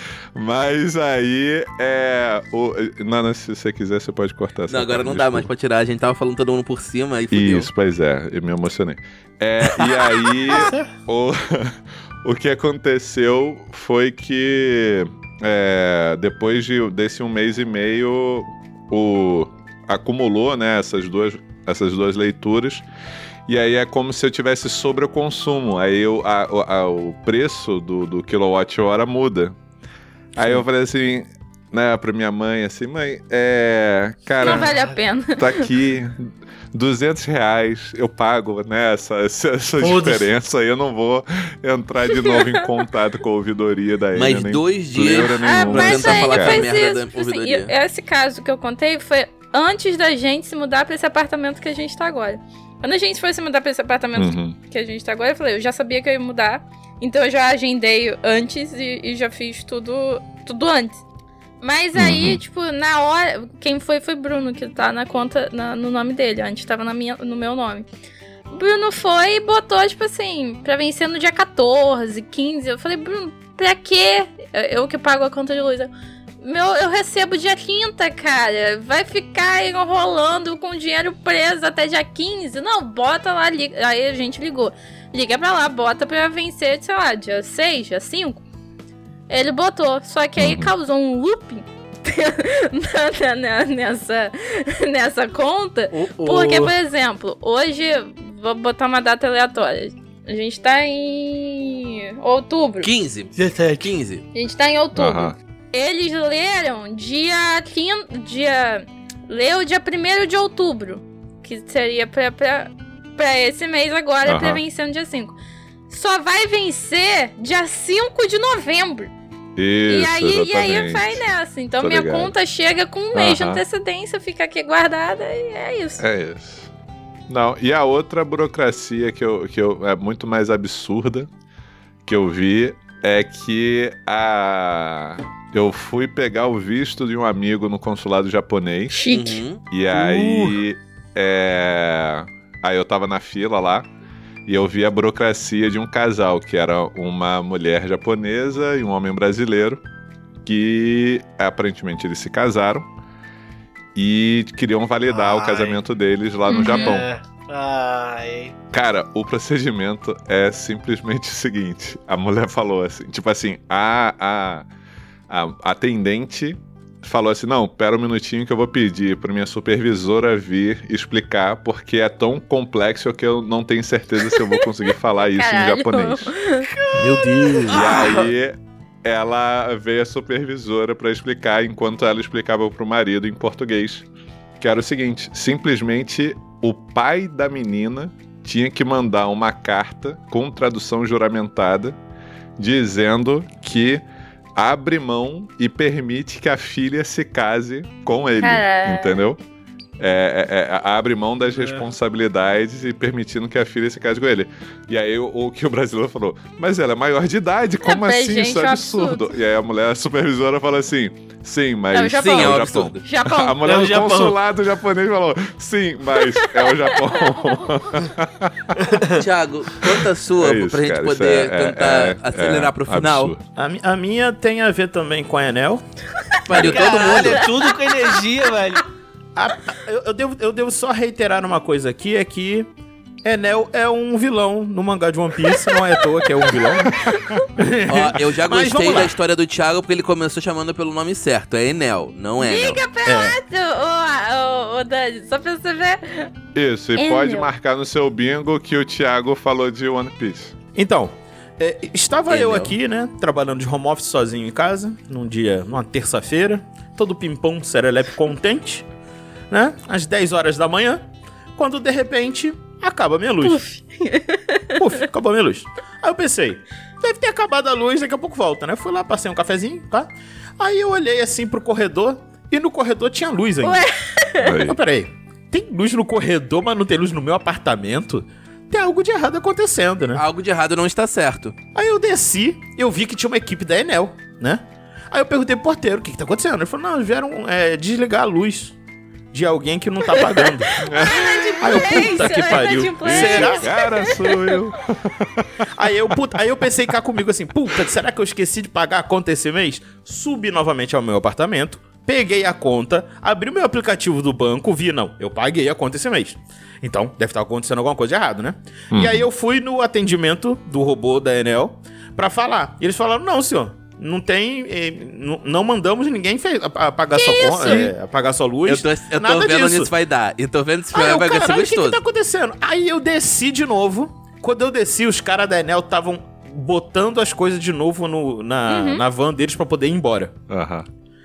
Mas aí, é. O, Nana, se você quiser, você pode cortar essa Não, agora parte, não dá desculpa. mais pra tirar. A gente tava falando todo mundo por cima e fudeu. Isso, pois é, eu me emocionei. É, e aí, o, o que aconteceu foi que é, depois de, desse um mês e meio, o, acumulou né, essas, duas, essas duas leituras. E aí é como se eu tivesse sobreconsumo. Aí eu, a- o- a- o preço do, do quilowatt-hora muda. Aí eu falei assim, né, pra minha mãe, assim, mãe, é. Cara não vale a pena. tá aqui, 200 reais, eu pago, né, essa, essa, essa Foda-se. diferença aí, eu não vou entrar de novo em contato com a ouvidoria da Mas Enel, nem dois dias. zoeira Ah, nenhuma. mas tentar aí falar com a faz merda da isso. Tipo assim, ouvidoria. e esse caso que eu contei foi antes da gente se mudar pra esse apartamento que a gente tá agora. Quando a gente foi se mudar pra esse apartamento Uhum. que a gente tá agora, eu falei, eu já sabia que eu ia mudar. Então eu já agendei antes e, e já fiz tudo, tudo antes. Mas aí, Uhum. tipo, na hora. Quem foi foi Bruno, que tá na conta, na- no nome dele. Antes tava na minha, no meu nome. Bruno foi e botou, tipo assim, pra vencer no dia 14, 15. Eu falei, Bruno, pra quê? Eu que pago a conta de luz. Meu, eu recebo dia 30, cara. Vai ficar enrolando com dinheiro preso até dia 15. Não, bota lá. Liga. Aí a gente ligou. Liga pra lá, bota pra vencer, sei lá, dia 6, dia 5. Ele botou. Só que aí causou um looping na- na- na- nessa, nessa conta. Porque, por exemplo, hoje, vou botar uma data aleatória. A gente tá em outubro. 15. 15. A gente tá em outubro. Aham. Eles leram dia 15, dia leu dia 1 de outubro, que seria pra, pra, pra esse mês agora, Aham. pra vencer no dia 5. Só vai vencer dia 5 de novembro. Isso, e aí e aí exatamente. vai nessa. Então Tô minha ligado. conta chega com um mês de Aham. antecedência, fica aqui guardada e é isso. É isso. Não, e a outra burocracia que, eu, que eu, é muito mais absurda que eu vi é que a. Eu fui pegar o visto de um amigo no consulado japonês. Chique. Uhum. E aí. É... Aí eu tava na fila lá e eu vi a burocracia de um casal, que era uma mulher japonesa e um homem brasileiro, que aparentemente eles se casaram e queriam validar o Ai. casamento deles lá no Uhum. Japão. É. Ai. Cara, o procedimento é simplesmente o seguinte: a mulher falou assim, tipo assim, a, a, a atendente falou assim: não, pera um minutinho que eu vou pedir pra minha supervisora vir explicar, porque é tão complexo que eu não tenho certeza se eu vou conseguir falar isso Caralho. em japonês. Meu Deus. E aí ela veio a supervisora pra explicar, enquanto ela explicava pro marido em português, que era o seguinte: simplesmente o pai da menina tinha que mandar uma carta com tradução juramentada dizendo que abre mão e permite que a filha se case com ele, Caraca. entendeu? É, é, é, abre mão das É. responsabilidades e permitindo que a filha se case com ele. E aí o, o que o brasileiro falou, mas ela é maior de idade, como pra assim? gente Isso é é um absurdo. E aí a mulher a supervisora fala assim, sim, mas É o Japão. Sim, é É um o absurdo. Japão. A mulher É o do Japão. consulado japonês falou, sim, mas é o Japão. Thiago, conta a sua É isso, pra gente cara, isso poder é- é- tentar é- acelerar é pro final. absurdo. A, mi- a minha tem a ver também com a Enel. Pariu todo Caralho, mundo. é tudo com energia, velho. A- eu, eu devo, eu devo só reiterar uma coisa aqui, é que Enel é um vilão no mangá de One Piece, não é à toa que é um vilão. Ó, eu já Mas gostei vamos lá. da história do Thiago porque ele começou chamando pelo nome certo. É Enel, não é Enel. Liga pra lá, ô, ô, ô, Dani, só pra você ver. Isso, e É, pode meu. marcar no seu bingo que o Thiago falou de One Piece. Então, é, estava Entendeu? eu aqui, né, trabalhando de home office sozinho em casa, num dia, numa terça-feira, todo pimpão, serelepe contente, né, às 10 horas da manhã, quando de repente acaba a minha luz. Puf, acabou a minha luz. Aí eu pensei, deve ter acabado a luz, daqui a pouco volta, né? Fui lá, passei um cafezinho, tá? Aí eu olhei assim pro corredor e no corredor tinha luz ainda. Ué. Aí. Mas peraí, tem luz no corredor, mas não tem luz no meu apartamento? Tem algo de errado acontecendo, né? Algo de errado não está certo. Aí eu desci, eu vi que tinha uma equipe da Enel, né? Aí eu perguntei pro porteiro, o que que tá acontecendo? Ele falou, não, eles vieram é, desligar a luz de alguém que não tá pagando. Aí É eu, puta que Inadimplência, pariu. inadimplência. Será? Cara, sou eu. Aí eu, puta, aí eu pensei cá comigo assim, puta, será que eu esqueci de pagar a conta esse mês? Subi novamente ao meu apartamento, peguei a conta, abri o meu aplicativo do banco, vi, não, eu paguei a conta esse mês. Então, deve estar acontecendo alguma coisa de errado, né? E aí eu fui no atendimento do robô da Enel pra falar. E eles falaram, não, senhor. Não tem. eh, n- Não mandamos ninguém fe- a- a- apagar sua conta, é, apagar sua luz. Eu tô, eu tô nada vendo onde disso. isso vai dar. Eu tô vendo se Aí eu, vai vai ser caralho, o que que gostoso. tá acontecendo? Aí eu desci de novo. Quando eu desci, os caras da Enel estavam botando as coisas de novo no- na, Uhum. na van deles pra poder ir embora. Aham.